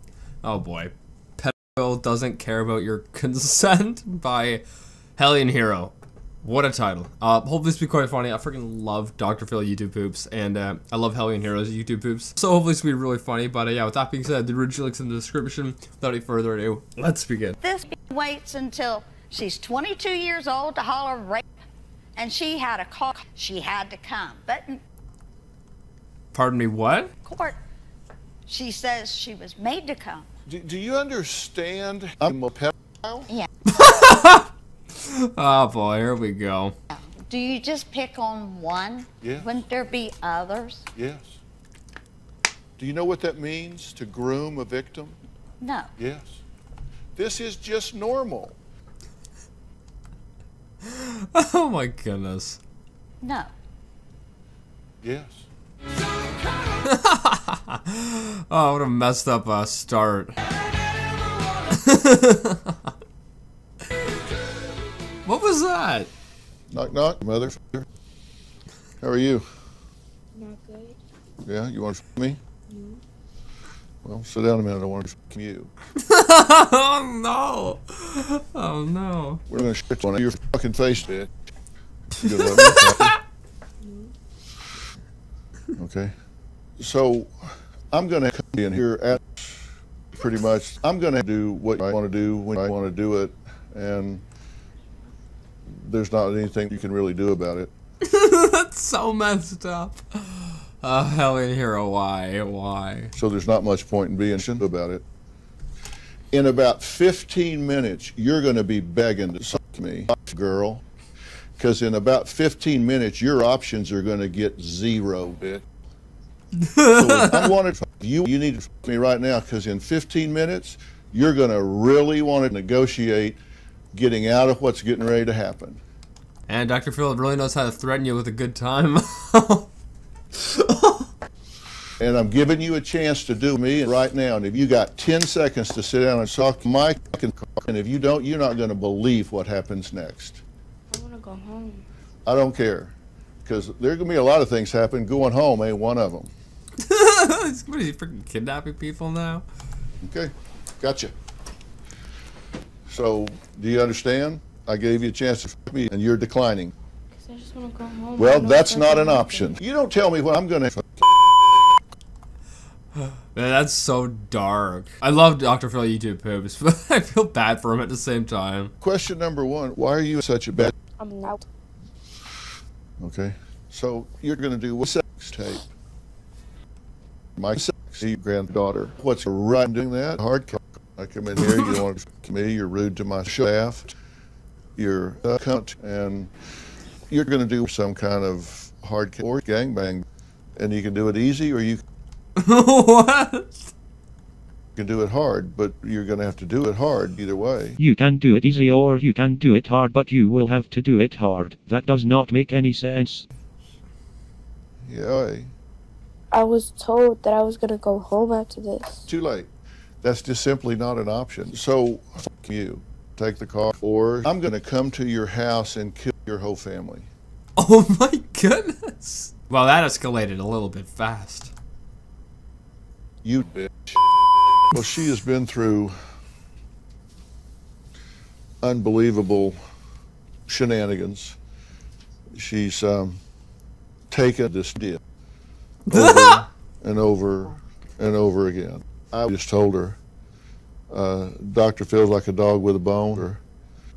oh boy, pedophile doesn't care about your consent by Hellion Hero. What a title. Uh, hopefully this will be quite funny. I freaking love Dr. Phil YouTube poops, and uh, I love Hellion Heroes YouTube poops. So hopefully this will be really funny, but uh, yeah, with that being said, the original link's in the description. Without any further ado, let's begin. This waits until she's 22 years old to holler rape, and she had a call. She had to come, but Pardon me, what? court, she says she was made to come. Do, do you understand? Uh, I'm a pedophile. Yeah. Oh boy, here we go. Do you just pick on one? Yeah. Wouldn't there be others? Yes. Do you know what that means to groom a victim? No. Yes. This is just normal. Oh my goodness. No. Yes. Oh, what a messed up uh, start. what was that? Knock knock, motherfucker. How are you? Not good. Yeah, you want to f- me? Well, sit down a minute. I want to f- you. oh no! Oh no! We're gonna shit on your fucking face, bitch. You gonna love me? Okay. So, I'm gonna come in here at pretty much. I'm gonna do what I want to do when I want to do it, and there's not anything you can really do about it. That's so messed up. Uh, oh, Hellion Hero, why? Why? So there's not much point in being shit about it. In about 15 minutes, you're going to be begging to suck me, girl, because in about 15 minutes, your options are going to get zero, bitch. So if I wanted you, you need to fuck me right now, because in 15 minutes, you're going to really want to negotiate getting out of what's getting ready to happen. And Dr. Phil really knows how to threaten you with a good time. And I'm giving you a chance to do me right now. And if you got 10 seconds to sit down and talk my fucking car, and if you don't, you're not going to believe what happens next. I want to go home. I don't care. Because there are going to be a lot of things happen. Going home ain't one of them. What is he freaking kidnapping people now? Okay? Gotcha. So, do you understand? I gave you a chance to f- me, and you're declining. 'Cause I just want to go home. Well, that's not an option. happen. You don't tell me what I'm going to. Man, that's so dark. I love Dr. Phil YouTube poops, but I feel bad for him at the same time. Question number one Why are you such a bad. I'm loud. Okay. So you're going to do what sex tape? My sexy granddaughter. What's right doing that? Hard. I come in here, you want to me, you're rude to my staff, you're a cunt, and you're going to do some kind of hard or gangbang. And you can do it easy or you what? can do it hard, but you're going to have to do it hard either way. You can do it easy or you can do it hard, but you will have to do it hard. That does not make any sense. Yeah? I was told that I was going to go home after this. too late. That's just simply not an option. So, f- you. Take the car, or I'm going to come to your house and kill your whole family. Oh my goodness. Well, that escalated a little bit fast. You bitch. Well, she has been through unbelievable shenanigans. She's um, taken this dip over and over and over again. I just told her, uh, Dr. Phil's like a dog with a bone. Or,